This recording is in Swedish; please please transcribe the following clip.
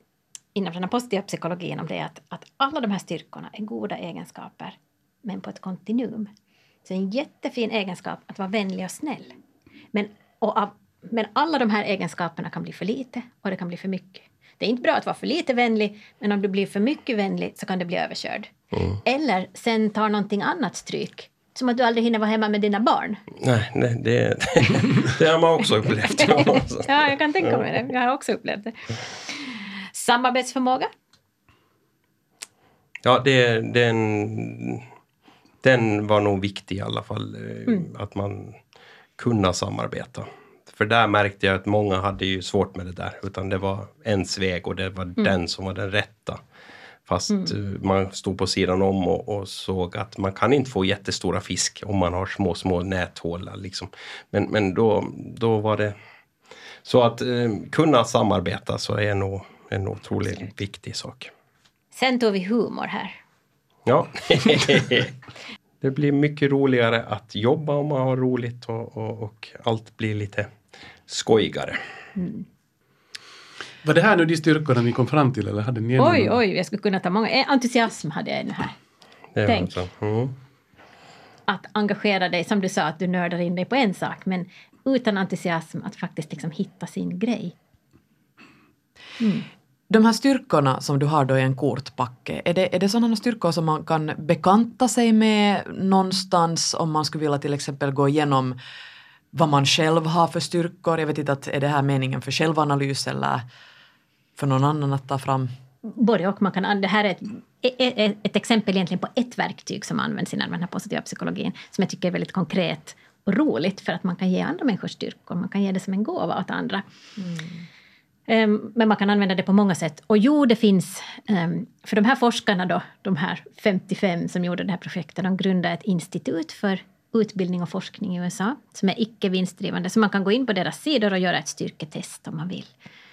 inom den positiva psykologin om det att, att alla de här styrkorna är goda egenskaper men på ett kontinuum. Så en jättefin egenskap att vara vänlig och snäll. Men, och av, men alla de här egenskaperna kan bli för lite och det kan bli för mycket. Det är inte bra att vara för lite vänlig, men om du blir för mycket vänlig så kan du bli överkörd. Mm. Eller sen tar någonting annat stryk. Som att du aldrig hinner vara hemma med dina barn. Nej, nej det, det, har man också upplevt. ja, jag kan tänka mig det. Jag har också upplevt det. Samarbetsförmåga? Ja, det, den, den var nog viktig i alla fall. Eh, mm. Att man kunna samarbeta. För där märkte jag att många hade ju svårt med det där. Utan det var ens väg och det var mm. den som var den rätta. Fast mm. Eh, man stod på sidan om och, och, såg att man kan inte få jättestora fisk om man har små, små näthålar. Liksom. Men, men då, då var det... Så att eh, kunna samarbeta så är nog en otroligt viktig sak. Sen tog vi humor här. Ja. det blir mycket roligare att jobba om man har roligt och, och, och allt blir lite skojigare. Mm. Var det här nu de styrkorna ni kom fram till eller hade ni Oj, oj, jag skulle kunna ta många. Eh, entusiasm hade jag nu här. Det Tänk. Alltså. Mm. Att engagera dig, som du sa, att du nördar in dig på en sak, men utan entusiasm att faktiskt liksom hitta sin grej. Mm. De här styrkorna som du har då i en kortpacke, är det, är det sådana styrkor som man kan bekanta sig med någonstans om man skulle vilja till exempel gå igenom vad man själv har för styrkor? Jag vet inte, att, är det här meningen för självanalys eller för någon annan att ta fram? Både och. Man kan, det här är ett, ett, ett exempel egentligen på ett verktyg som används inom den här positiva psykologin som jag tycker är väldigt konkret och roligt för att man kan ge andra människor styrkor. Man kan ge det som en gåva åt andra. Mm. Um, men man kan använda det på många sätt. Och jo, det finns... Um, för de här forskarna då, de här 55 som gjorde det här projektet, de grundade ett institut för utbildning och forskning i USA som är icke vinstdrivande. Så man kan gå in på deras sidor och göra ett styrketest om man vill.